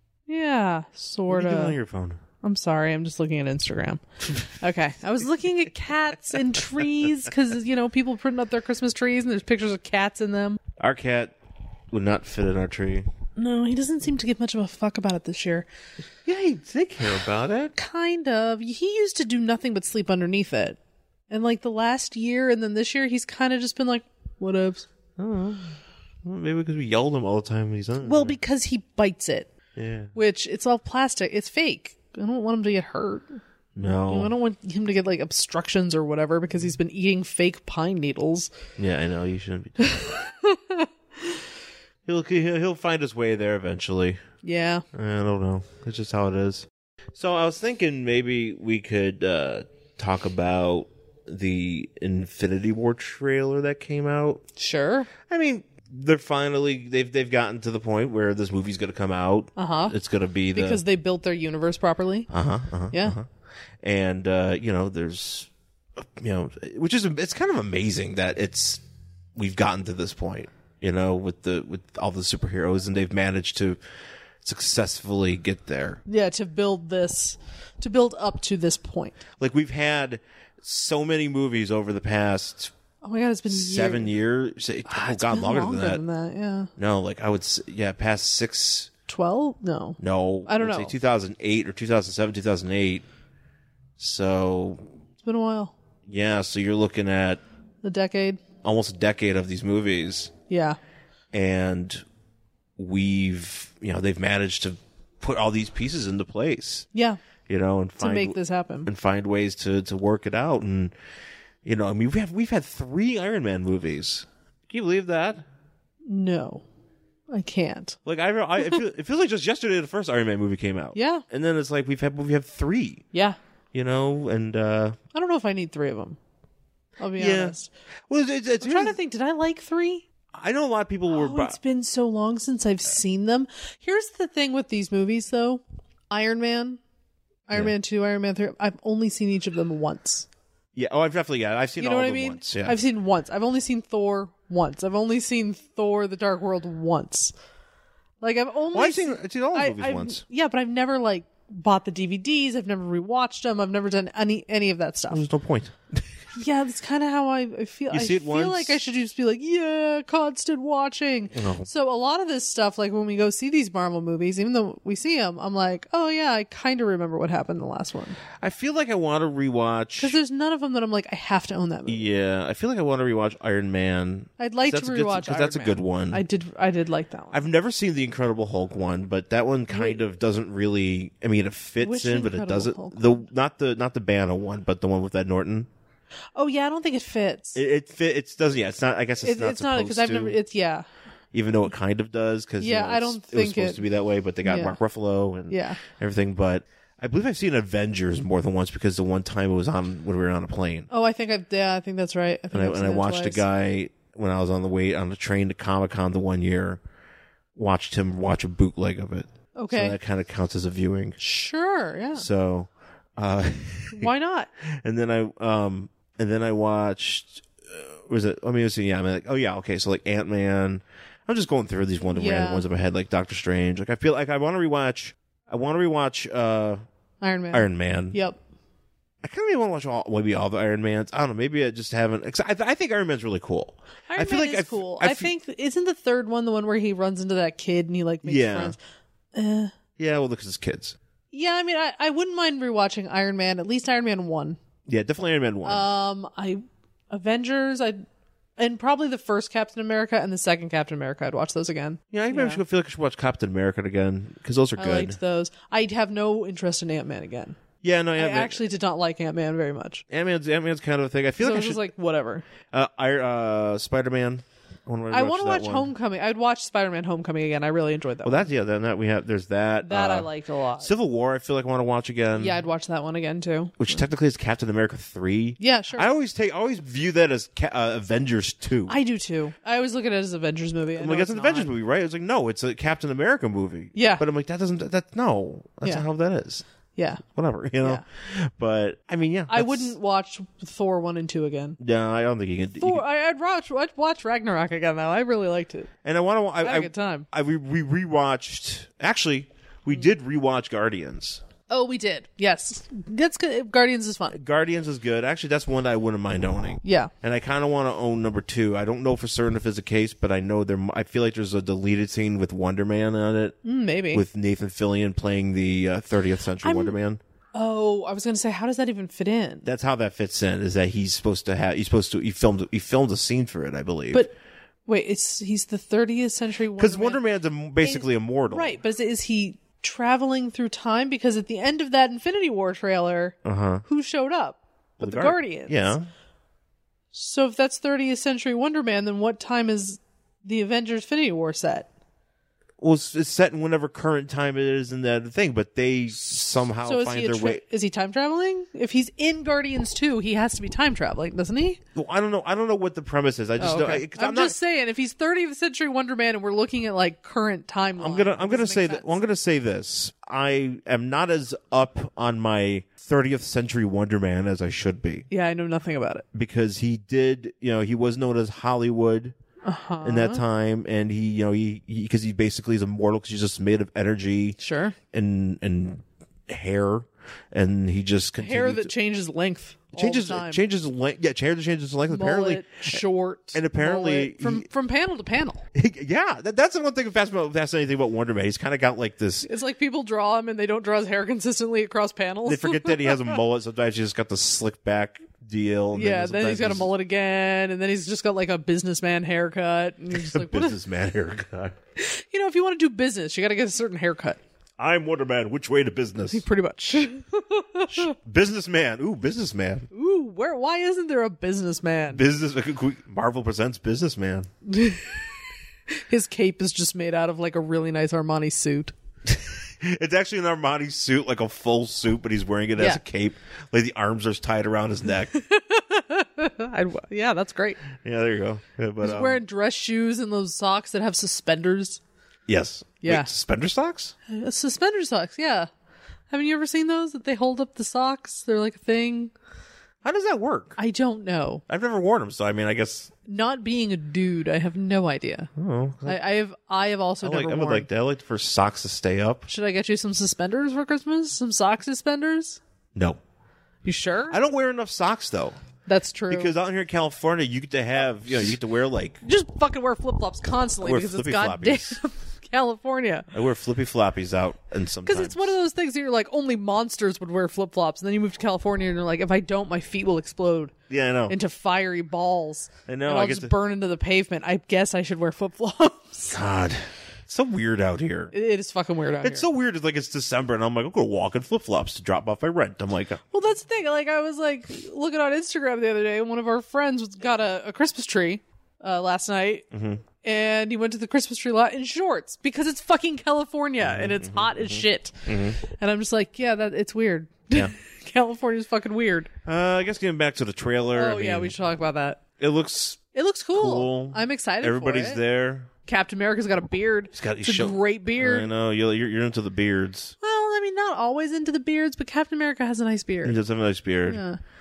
Yeah, What sort are you doing of. on your phone? I'm sorry, I'm just looking at Instagram. Okay. I was looking at cats and trees because, you know, people putting up their Christmas trees and there's pictures of cats in them. Our cat would not fit in our tree. No, he doesn't seem to give much of a fuck about it this year. Yeah, he did care about it. kind of he used to do nothing but sleep underneath it and like the last year and then this year he's kind of just been like what ups Well, maybe because we yelled him all the time when he's on. well because he bites it yeah. which it's all plastic it's fake i don't want him to get hurt i No. don't want him to get like obstructions or whatever because he's been eating fake pine needles Yeah, I know you shouldn't be. doing that. he'll he'll he'll find his way there eventually. yeah I don't know. It's just how it is. So I was thinking maybe we could uh, talk about the Infinity War trailer that came out sure I mean, they're finally they've they've gotten to the point where this movie's going to come out. uh-huh It's going to be the because they built their universe properly uh-huh, uh-huh. yeah and uh, you know, there's you know, which is it's kind of amazing that it's we've gotten to this point. You know, with the with all the superheroes, and they've managed to successfully get there. yeah to build this to build up to this point Like we've had so many movies over the past oh my god it's been seven years. Oh God, years longer, than that. than that yeah No, like I would, s- yeah, past six 12 no No, I don't would know. Say 2008 or 2007, 2008. So It's been a while. yeah, so you're looking at A decade. almost a decade of these movies, Yeah. and we've you know they've managed to put all these pieces into place, Yeah. you know, and To find make this happen. and find ways to to work it out, and you know, I mean, we have we've had three Iron Man movies. Can you believe that? No. I can't. Like I, I it, feels, it feels like just yesterday the first Iron Man movie came out. Yeah. and then it's like we've had we have three, Yeah. you know, and uh I don't know if I need three of them. I'll be Yeah. honest. Well, it's, it's, it's, I'm trying to think. Did I like three? I know a lot of people were. Oh, it's been so long since I've seen them. Here's the thing with these movies, though Iron Man, Iron Man 2, Iron Man 3. I've only seen each of them once. yeah. Oh, I've definitely yeah. I've seen You all know what of I them mean? once. Yeah. I've seen once. I've only seen Thor once. I've only seen Thor: The Dark World once. Like I've only well, I've seen, I've seen all the movies I've- once. Yeah, but I've never like bought the DVDs. I've never rewatched them. I've never done any any of that stuff. There's no point. Yeah, that's kind of how I, I feel. Mm. You I see it feel once- like I should just be like, yeah, constant watching. So a lot of this stuff, like when we go see these Marvel movies, even though we see them, I'm like, oh yeah, I kind of remember what happened in the last one I feel like I want to because rewatch. there's none of them that I'm like, I have to own that movie. Yeah, I feel like I want to rewatch Iron Man. I'd like That's to a good- rewatch. 'cause Iron that's a Man. good one. I did. I did like that one. I've never seen the Incredible Hulk one, but that one kind of doesn't really. I mean, it fits Which in, but it Incredible doesn't. Hulk? The not the not the Banner one, but the one with that Norton. oh yeah, I don't think it fits. It, it fit. It doesn't. Yeah, it's not. I guess it's It- not. it's not supposed because I've to. never. It's yeah, even though it kind of does because Yeah, I don't it was think supposed it- to be that way but they got Yeah. mark ruffalo and Yeah. everything but i believe i've seen avengers more than once because the one time it was on when we were on a plane Oh, I think I've yeah, I think that's right. I think and, I've I, seen and I that watched a twice. guy when i was on the way on the train to comic-con the one year watched him watch a bootleg of it Okay, so that kind of counts as a viewing sure, yeah. so uh Why not? and then I um and then I watched uh, was it I mean it was yeah I mean like oh yeah okay so like Ant Man I'm just going through these one Yeah. random ones in my head like Doctor Strange like I feel like I want to rewatch I want to rewatch uh Iron Man. Iron Man Yep. I kind of want to watch all maybe all the Iron Mans I don't know maybe I just haven't 'cause I, I think Iron Man's really cool Iron I feel Man like is I f- cool. I I f- think isn't the third one the one where he runs into that kid and he like makes Yeah. friends? Uh, yeah well because it's kids yeah, I mean, I, I wouldn't mind rewatching Iron Man. At least Iron Man one. yeah definitely Iron Man one Um, I Avengers. I and probably the first Captain America and the second Captain America. I'd watch those again. yeah I maybe I should feel like I should watch Captain America again because those are I good liked those. I'd have no interest in Ant Man again. yeah no Ant I Man actually did not like Ant Man very much. Ant Man's Ant Man's kind of a thing I feel So it like I was should just like whatever. uh, I, uh Spider Man When would I want to that watch one? Homecoming. I'd watch Spider Man Homecoming again. I really enjoyed that. Well, one. that's yeah. Then that we have there's that. that I uh, liked a lot. Civil War. I feel like I want to watch again. yeah, I'd watch that one again too. which technically is Captain America three. Yeah, sure. I always take, I always view that as ca- uh, Avengers two. I do too. I always look at it as an Avengers movie. I I'm know like, that's an it's Avengers not. movie, right? It's like, no, it's a Captain America movie. Yeah. But I'm like, that doesn't, that, no, that's Yeah. not how that is. Yeah. Whatever, you know? But, I mean, yeah. I that's- wouldn't watch Thor one and two again. No, I don't think you can. you Thor, can- I, I'd watch I'd watch Ragnarok again though. I really liked it. and I want to, I I, had a I, good time. Mm. I, we, we rewatched, actually, we did rewatch Guardians. Oh, we did. Yes, that's good. Guardians is fun. Guardians is good. Actually, that's one that I wouldn't mind owning. Yeah. And I kind of want to own number two. I don't know for certain if it's a case, but I know there. m- I feel like there's a deleted scene with Wonder Man on it, Mm, Maybe. with Nathan Fillion playing the uh, 30th century Wonder Man. oh, I was gonna say, how does that even fit in? That's how that fits in. Is that he's supposed to have? He's supposed to. He filmed. He filmed a scene for it, I believe. but wait, it's he's the 30th century because Wonder, Wonder Man. Man's a, basically immortal, right? But is, is he traveling through time? Because at the end of that Infinity War trailer, uh-huh. who showed up? But the, Guard- Guardians. Yeah. So if that's 30th century Wonder Man, then what time is the Avengers Infinity War set? Well, it's, it's set in whatever current time it is in that thing, but they somehow so is find he a their tra- way. is he time traveling? If he's in Guardians 2, he has to be time traveling, doesn't he? Well, I don't know. I don't know what the premise is. I just Oh, know. okay. I, 'cause I'm, not- just saying, if he's 30th century Wonder Man and we're looking at like current timeline, I'm gonna I'm it doesn't gonna make say that sense. well, I'm gonna say this. I am not as up on my 30th century Wonder Man as I should be yeah, I know nothing about it. because he did you know he was known as Hollywood Uh-huh. in that time and he you know he because he, basically is immortal because he's just made of energy Sure, and and hair and he just continued hair that changes length, all changes the time. changes length yeah hair that changes length apparently Mullet, short, and apparently mullet, from from panel to panel. yeah that, that's the one thing that's fascinating that's anything about Wonder Man he's kind of got like this It's like people draw him and they don't draw his hair consistently across panels. they forget that he has a mullet. Sometimes he's just got the slick back deal. And yeah, then he's got a sometimes mullet again, and then he's just got like a businessman haircut. And you're just like, what a- Businessman haircut. you know, if you want to do business, you got to get a certain haircut, I'm Wonderman. Which way to business? pretty much. businessman. Ooh, businessman. Ooh, where? Why isn't there a businessman? Business. Marvel presents businessman. His cape is just made out of like a really nice Armani suit. It's actually an Armani suit, like a full suit, but he's wearing it Yeah. as a cape. Like the arms are tied around his neck. yeah, I'd, yeah, that's great. there you go. Yeah, but, He's um, wearing dress shoes and those socks that have suspenders. yes. Yeah. Wait, suspender socks. Uh, Suspender socks, yeah. Haven't you ever seen those that they hold up the socks? They're like a thing. How does that work? I don't know. I've never worn them, so I mean, I guess Not being a dude, I have no idea. oh, I, I have. I have also I, never like, I would worn. like that. I like for socks to stay up. Should I get you some suspenders for Christmas? Some sock suspenders? No, You sure? I don't wear enough socks though. That's true. Because out here in California, you get to have, you know, you get to wear like just fucking wear flip flops constantly Wear because it's goddamn flippy-floppies. California. I wear flippy floppies out, and sometimes Because it's one of those things that you're like, only monsters would wear flip flops. And then you move to California and you're like, if I don't, my feet will explode yeah, I know. into fiery balls. I know, And I I'll get just to- burn into the pavement. I guess I should wear flip flops. God, it's so weird out here. it is fucking weird out It's here. so weird. It's like it's December, and I'm like, I'm gonna walk in flip flops to drop off my rent. I'm like, uh, well, that's the thing. Like, I was like looking on Instagram the other day, and one of our friends was- got a, a Christmas tree uh, last night. Mm-hmm. And he went to the Christmas tree lot in shorts because it's fucking California Mm-hmm, and it's hot as shit. And I'm just like, yeah, that it's weird. Yeah. California's fucking weird. uh, I guess getting back to the trailer. Oh I mean, yeah, we should talk about that. It looks It looks cool. cool. I'm excited. Everybody's for it. there. Captain America's got a beard. He's got- it's he's a show- great beard. I know you're, you're you're into the beards. Well, I mean, not always into the beards, but Captain America has a nice He beard. does have a nice beard. Yeah.